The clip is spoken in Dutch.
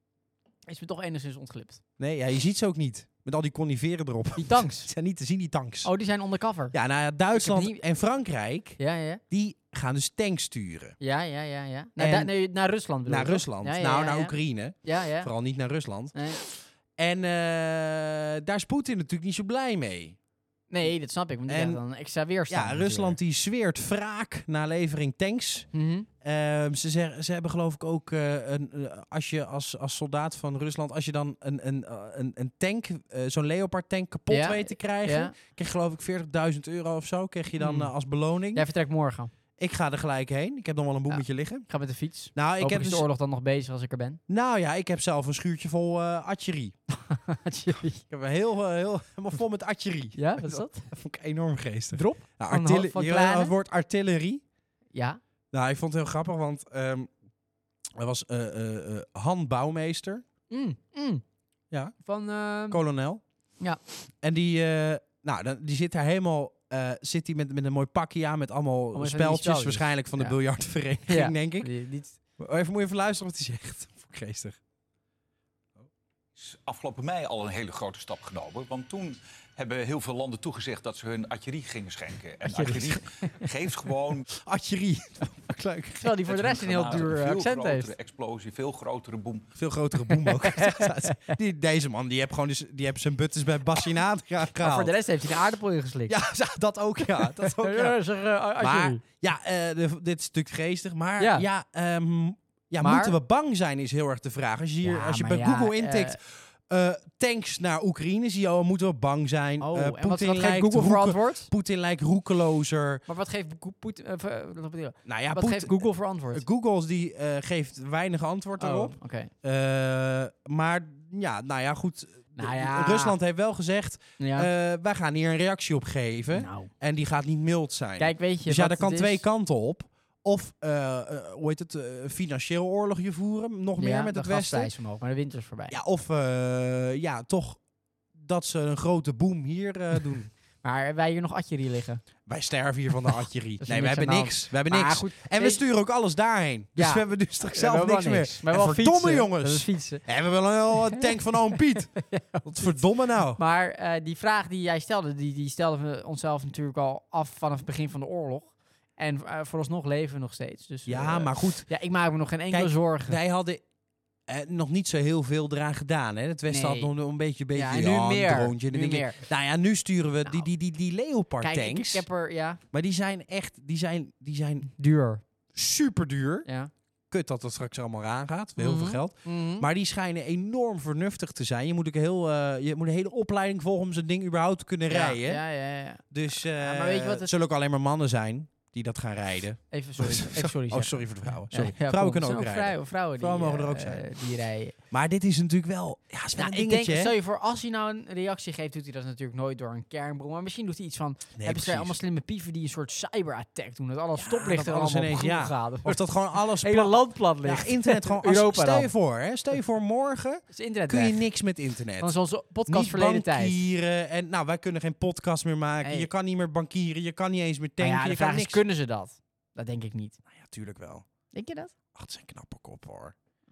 Is me toch enigszins ontglipt. Nee, ja, je ziet ze ook niet. Met al die coniveren erop. Die Ze tanks. zijn niet te zien, die tanks. Oh, die zijn undercover. Ja, nou ja, Duitsland Ik heb niet- en Frankrijk, Ja, ja, ja. die gaan dus tanks sturen. Ja, ja, ja. ja. En- Naar, daar- nee, naar Rusland bedoel Naar je, toch? Rusland. Ja, ja, nou, ja, naar ja. Oekraïne. Ja, ja. Vooral niet naar Rusland. Nee. En eh, daar is Poetin natuurlijk niet zo blij mee. nee, dat snap ik. Want die En- krijgen dan een extra weerstand. Ja, natuurlijk. Rusland die zweert wraak na levering tanks. Mhm. Ehm, ze, zeggen, ze hebben geloof ik ook, eh, een, eh, als je als, als soldaat van Rusland, als je dan een, een, eh, een, een tank, eh, zo'n Leopard tank kapot Ja, weet te krijgen, Ja. kreeg je, geloof ik 40.000 euro of zo, kreeg je dan Hmm. eh, als beloning. Jij vertrekt morgen. Ik ga er gelijk heen, ik heb nog wel een boemetje liggen. Ik ga met de fiets. Nou ik, Hopelijk heb is dus, de oorlog dan nog bezig als ik er ben. nou ja, ik heb zelf een schuurtje vol eh archerie. Ik heb een heel, eh, heel helemaal vol met archerie. ja, wat is dat? Dat vond ik enorm geestig. Drop? Nou, Van artille- ho- van je- kleine? het woord artillerie. Ja. Nou, ik vond het heel grappig, want ehm, er was eh, eh, eh, Han Bouwmeester. Mm, mm. Ja. Van, ehm, kolonel. Ja. En die, eh, nou, dan, die zit daar helemaal, eh, zit die met, met een mooi pakje aan met allemaal van die speltjes, speltjes. waarschijnlijk van de Ja. biljartvereniging, Ja. denk ik. die- die- Maar Even, moet je even luisteren wat hij zegt. Vond ik Geestig. is afgelopen mei al een hele grote stap genomen. Want toen hebben heel veel landen toegezegd dat ze hun artillerie gingen schenken. En artillerie geeft gewoon... Archerie. Vond ik Leuk. terwijl die voor de rest een heel duur eh, veel accent grotere heeft. explosie, veel grotere boom. Veel grotere boem ook. die, deze man, die heeft gewoon dus, die heeft zijn buttons bij Bassinaat Maar voor gehaald. de rest heeft hij een aardappel ingeslikt. Ja, dat ook, ja. Dat ook, ja. Ja, zeg, eh, als Maar jullie. ja, eh, de- dit is natuurlijk geestig. Maar ja, Ja. ehm, ja Maar- moeten we bang zijn is heel erg de vraag. Als je, hier, Ja, als je maar bij ja, eh, Google intikt eh, tanks naar Oekraïne, zie je al, moeten we bang zijn. Oh, Eh, en wat, wat Poetin, geeft lijkt Google voor roeke- antwoord? Poetin lijkt roekelozer. Maar wat geeft Go- Poet- eh, ver- wat bedoel je? Nou ja, wat Poet- geeft Google voor antwoord? Google's die eh, geeft weinig antwoord Oh, daarop. Oké. Eh, maar ja, nou ja, goed. Nou ja. Rusland heeft wel gezegd, Ja. eh, wij gaan hier een reactie op geven. nou. En die gaat niet mild zijn. Kijk, weet je Dus ja, wat daar kan het twee is? kanten op. Of, eh, eh, hoe heet het, eh, financieel oorlogje voeren, nog Ja, meer met de het Westen. gasprijs omhoog, maar de winter is voorbij. Ja, of eh, ja, toch dat ze een grote boom hier eh, doen. Maar wij hier nog atjerie liggen. Wij sterven hier van de artillerie. is nee, we niks hebben aan de niks. We hebben Maar niks. goed, En we nee, sturen ook alles daarheen. Dus Ja. we hebben nu straks we zelf hebben wel niks meer. Maar En wel verdomme, fietsen. jongens. Dat is fietsen. En we hebben wel een eh, tank van oom Piet. Wat verdomme nou. Maar eh, die vraag die jij stelde, die, die stelden we onszelf natuurlijk al af vanaf het begin van de oorlog. En eh, vooralsnog leven we nog steeds. Dus, Ja, eh, maar goed. Ja, ik maak me nog geen enkele Kijk, zorgen. Wij hadden eh, nog niet zo heel veel eraan gedaan. Hè? Het Westen Nee. had nog een beetje, beetje Ja, en nu ja, een meer. droontje. Dan Nu denk ik, nou ja, nu sturen we die, Nou. die, die, die Leopard Kijk, ik, ik tanks. heb er, ja, Maar die zijn echt die zijn, die zijn duur. super duur. Ja. Kut dat dat straks allemaal aangaat. Heel Mhm. veel geld. Maar Maar die schijnen enorm vernuftig te zijn. Je moet, ook heel, eh, je moet een hele opleiding volgen om zo'n ding überhaupt te kunnen rijden. Ja, ja, ja. Dus eh maar weet je wat het het- zullen ook alleen maar mannen zijn die dat gaan rijden. Even sorry. Even sorry oh, zeggen. sorry voor de vrouwen. Ja, Sorry. ja, kom, vrouwen kunnen het ook zijn rijden. Vrouwen, vrouwen, die, Vrouwen mogen er ook eh, zijn. eh, die rijden. Maar dit is natuurlijk wel, ja, het is wel Nou, een ik dingetje. denk, hè? stel je voor, als hij nou een reactie geeft, doet hij dat natuurlijk nooit door een kernbron. Maar misschien doet hij iets van, Nee, hebben ze precies. allemaal slimme pieven die een soort cyberattack doen. Dat alle Ja, stoplichten dat alles allemaal op groen ineens, ja. gaan. Dat Of dat gewoon alles het hele plat- land plat ligt. ja, internet gewoon. Als, Europa stel je dan. voor, hè, stel je voor morgen Het is internet kun je weg. niks met Dan internet. is onze podcast Niet verleden tijd. bankieren en nou, wij kunnen geen podcast meer maken. Nee. Je kan niet meer bankieren, je kan niet eens meer Maar tanken, Nou ja, de je vraag kan is, niks. kunnen ze dat? Dat denk ik niet. Nou ja, tuurlijk wel. Denk je dat? Ach, het zijn knappe kop hoor.